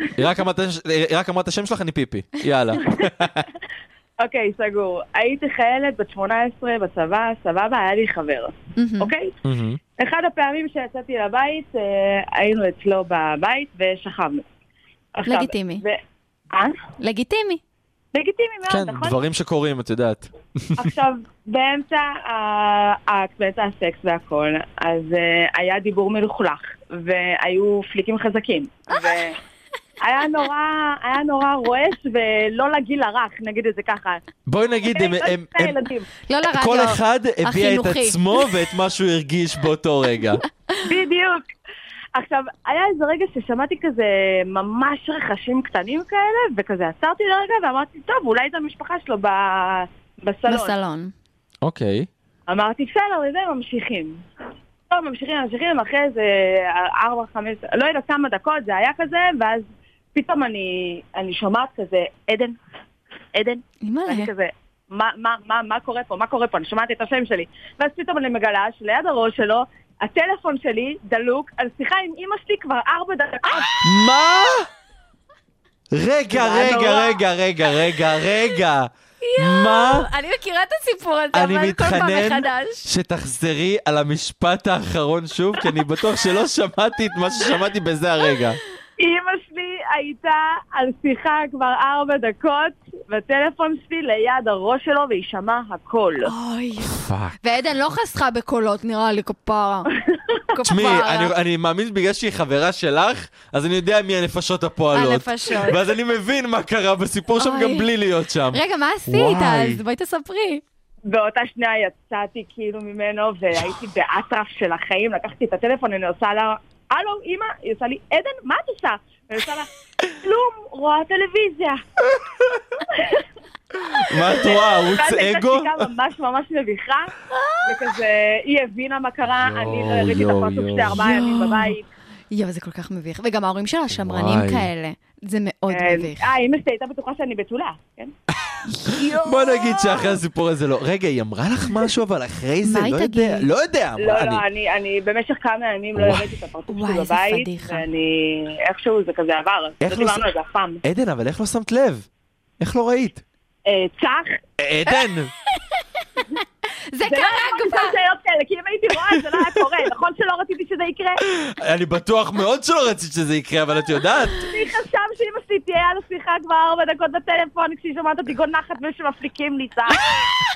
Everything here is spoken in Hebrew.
היא רק אמרת- היא רק אמרת השם שלך, אני פיפי. יאללה. אוקיי, סגור. הייתי חיילת בת 18 בצבא, סבבה, היה לי חבר, מהמם. אוקיי? אחד הפעמים שיצאתי לבית, אה, היינו אצלו בבית ושכבנו. עכשיו, לגיטימי. ו- אה? לגיטימי. לגיטימי לא, מאוד, כן, נכון? דברים שקורים, את יודעת. עכשיו, באמצע האקט, באמצע הסקס והכל, אז אה, היה דיבור מלוכלך, והיו פליקים חזקים. והיה נורא, היה נורא רועש ולא לגיל הרך, נגיד את זה ככה. בואי נגיד, הם- לא הם- שני הם- ילדים. לא לרדיו. כל אחד הביע את החינוכי. עצמו ואת מה שהוא הרגיש באותו רגע. בדיוק. עכשיו, היה איזה רגע ששמעתי כזה ממש רחשים קטנים כאלה, וכזה עצרתי לרגע ואמרתי, טוב, אולי זו המשפחה שלו ב... בסלון. בסלון. אוקיי. אמרתי, בסדר, וזה, ממשיכים. טוב, ממשיכים, ממשיכים, אחרי איזה ארבע, חמש, לא יודעת כמה דקות זה היה כזה, ואז פתאום אני, אני שומעת כזה, עדן, עדן, ואני אימא'לה. כזה, מה, מה, מה, מה קורה פה, מה קורה פה, אני שומעת את השם שלי. ואז פתאום אני מגלה שליד הראש שלו, הטלפון שלי דלוק על שיחה עם אימא שלי כבר ארבע דקות. מה? רגע, זה היה רגע, נורא. רגע, רגע, רגע, רגע. מה? אני מכירה את הסיפור הזה, אה? אני אבל כל פעם מתחנן מחדש. שתחזרי על המשפט האחרון שוב, כי אני בטוח שלא שמעתי את מה ששמעתי בזה הרגע. אימא שלי הייתה על שיחה כבר ארבע דקות, בטלפון שלי ליד הראש שלו, והיא שמעה הכל. אוי. פאק. ועדן לא חסכה בקולות, נראה לי, כפרה. תשמעי, כפרה. אני- אני מאמין שבגלל שהיא חברה שלך, אז אני יודע מי הנפשות הפועלות. הנפשות. ואז אני מבין מה קרה בסיפור שם גם אוי. בלי להיות שם. רגע, מה עשית וואי. אז? בואי תספרי. באותה שנייה יצאתי כאילו ממנו, והייתי באטרף של החיים, לקחתי את הטלפון, אני עושה לה, הלו, אימא, היא עושה לי, עדן, מה את עושה? אני עושה לה, כלום, רואה טלוויזיה. מה את רואה, ערוץ ואז הייתה אגו? שתיקה ממש ממש מביכה, וכזה, היא הבינה מה קרה, יואו, אני לא הראיתי את יואו, הפרצוף שלי יואו. ארבעה ימים יואו. בבית. יואו, זה כל כך מביך. וגם ההורים שלה שמרנים וואי. כאלה. זה מאוד אה, מביך. אה, אימא שלי הייתה בטוחה שאני בתולה, כן? בוא נגיד שאחרי הסיפור הזה לא. רגע, היא אמרה לך משהו, אבל אחרי זה, מה היא לא יודע. תגיד? לא יודע, לא, אמרה לי. לא, אני- אני במשך כמה ימים לא וואי. הראיתי את הפרצוף וואי, שלי איזה בבית, פדיחה. ואני, איכשהו זה כזה עבר, איך לא לא דיברנו זה- על זה אף פעם. עדן, אבל איך לא שמת לב? איך לא ראית? אה, צח, עדן! זה זה לא קרה יכול כבר! לשאול שאלות כאלה, כי אם הייתי רואה זה לא היה קורה. נכון שלא רציתי שזה יקרה? אני בטוח מאוד שלא רצית שזה יקרה, אבל את יודעת. מי חשב שאמא שלי תהיה על השיחה כבר ארבע דקות בטלפון כשהיא שומעת אותי גונחת ושמפליקים לי צער?